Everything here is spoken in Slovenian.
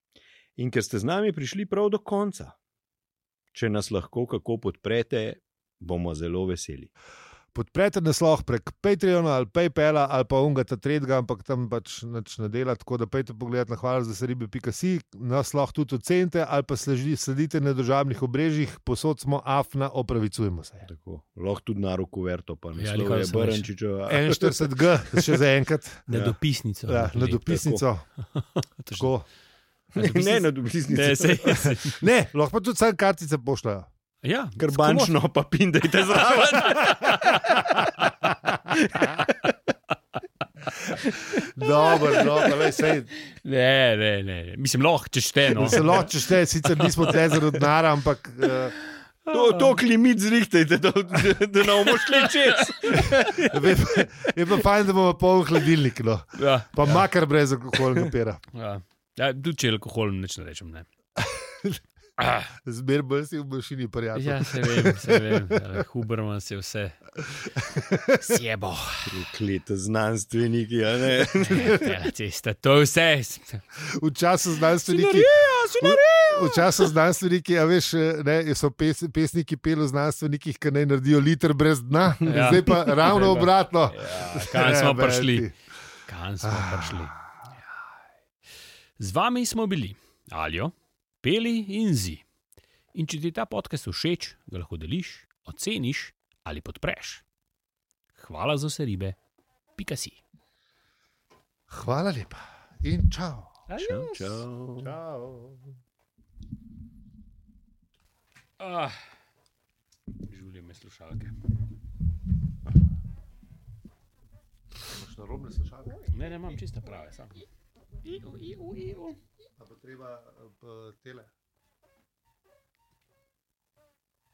In ker ste z nami prišli prav do konca. Če nas lahko kako podprete, bomo zelo veseli. Podprete naslov prek Patreona ali PayPala ali pa unga ta tretjega, ampak tam pač nič ne dela. Tako da pejte pogled na hvala za seribe.si, naslov tudi ocenite ali pa sleži, sledite na državnih obrežjih, posod smo afna, opravicujemo se. Tako, lahko tudi na roko verto, pa ne Ja, ali ja, kaj je se veš. Brnčičeva. 41G, še za enkrat, Na Ja. dopisnico. ja, na dopisnico. Tako. Tako. ne, na dopisnici. Ne, sej, sej. Ne, lahko pa tudi sam kartice pošljajo. Ja, Ker tako bančno pa pindajte zraven. Dobro, dobro, lej, sej, mo- Ne, ne, ne. ne. Mislim, lahko češteno. zelo češte, sicer nismo te zaradi nara, ampak uh, To, to klimit zrihtajte, da, da, da ne bomo šli čez. je, pa- je pa fajn, da bomo poln hladilnik, no. Ja, pa ja. makar brez alkoholnega pera. ja. ja, tudi če je alkohol, nič ne rečem. Ne. Zmer bolj si v mašini, prijatelj. Ja, se vem, se vem. ja, Huberman se vse. Sjebo. Klete znanstveniki, a ne. Ja, cesta, to je vse. V času znanstveniki. V, v času znanstveniki, a veš, eh, ne, so pes, pesniki peli o znanstvenikih, ki naj naredijo liter brez dna, ja. Ja. zdaj pa ravno Zdaj pa- obratno. Ja, kam smo Ja, bej, prišli? ti. Ah. Kam smo prišli? Jaj. Z vami smo bili, alijo, peli in zi. In če ti je ta podcast všeč, ga lahko deliš, oceniš ali podpreš. Hvala za vse ribe, pika si. Hvala lepa in čau. Čau, čau. čau. Ah, življenje me slušalke. Ne, ne, imam čiste prave. Sam. Treba pa tele.